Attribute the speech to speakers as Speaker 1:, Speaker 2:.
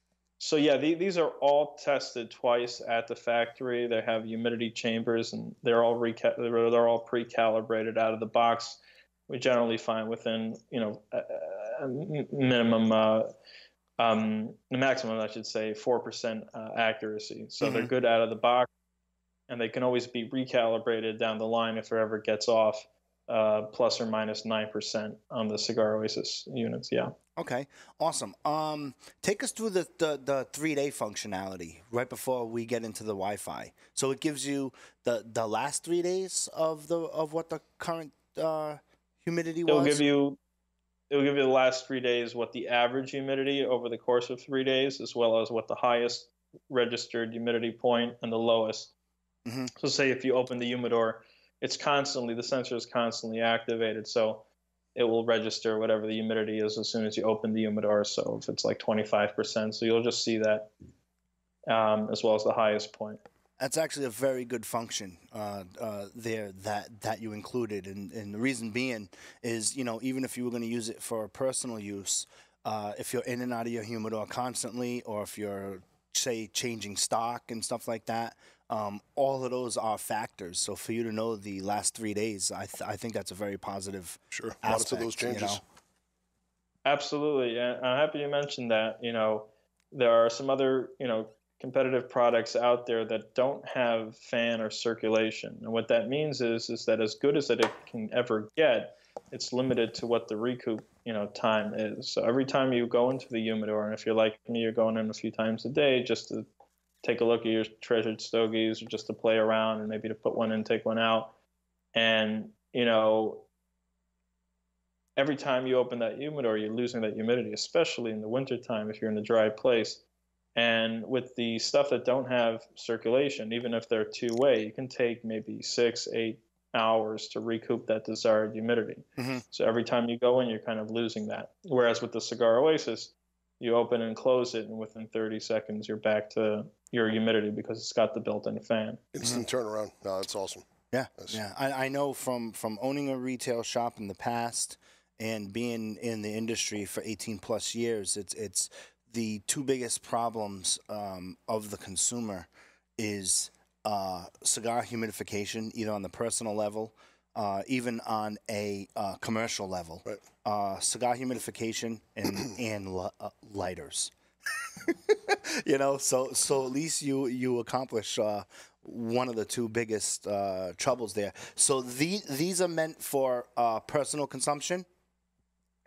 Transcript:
Speaker 1: So yeah, the, these are all tested twice at the factory. They have humidity chambers, and they're all reca- they're all pre-calibrated out of the box. We generally find within you know a, a minimum, uh, um, the maximum I should say, four percent uh, accuracy. So mm-hmm. they're good out of the box. and they can always be recalibrated down the line if it ever gets off uh, plus or minus 9% on the Cigar Oasis units. Yeah.
Speaker 2: Okay, awesome. Um, take us through the, the, the three day functionality right before we get into the Wi Fi. So it gives you the, the last three days of the of what the current uh, humidity
Speaker 1: It'll
Speaker 2: was.
Speaker 1: give you it'll give you the last three days what the average humidity over the course of three days, as well as what the highest registered humidity point and the lowest.
Speaker 2: Mhm.
Speaker 1: So say if you open the humidor, it's constantly the sensor is constantly activated, so it will register whatever the humidity is as soon as you open the humidor. So if it's like 25%, so you'll just see that um, as well as the highest point.
Speaker 2: That's actually a very good function uh, uh, there that that you included, and, and the reason being is you know even if you were going to use it for personal use, uh, if you're in and out of your humidor constantly, or if you're say changing stock and stuff like that, um, all of those are factors. So for you to know the last three days, I th- I think that's a very positive.
Speaker 3: Sure. Monitor those
Speaker 2: aspect, you
Speaker 3: changes.
Speaker 2: know?
Speaker 1: Absolutely, and I'm happy you mentioned that. You know, there are some other you know competitive products out there that don't have fan or circulation, and what that means is is that as good as that it can ever get, it's limited to what the recoup you know time is. So every time you go into the humidor, and if you're like me, you're going in a few times a day just to take a look at your treasured stogies, or just to play around, and maybe to put one in, take one out, and you know every time you open that humidor, you're losing that humidity, especially in the wintertime if you're in a dry place. And with the stuff that don't have circulation, even if they're two way, you can take maybe six, eight hours to recoup that desired humidity.
Speaker 2: Mhm.
Speaker 1: So every time you go in, you're kind of losing that. Whereas with the Cigar Oasis, you open and close it, and within 30 seconds, you're back to your humidity because it's got the built in fan.
Speaker 3: Instant turnaround. No, that's awesome.
Speaker 2: Yeah,
Speaker 3: That's-
Speaker 2: yeah. I, I know from from owning a retail shop in the past and being in the industry for 18 plus years, it's it's the two biggest problems um, of the consumer is uh, cigar humidification, either on the personal level, uh, even on a uh, commercial level.
Speaker 3: Right.
Speaker 2: Uh, cigar humidification and and li- uh, lighters. you know, so so at least you you accomplish uh, one of the two biggest uh, troubles there. So the, these are meant for uh, personal consumption.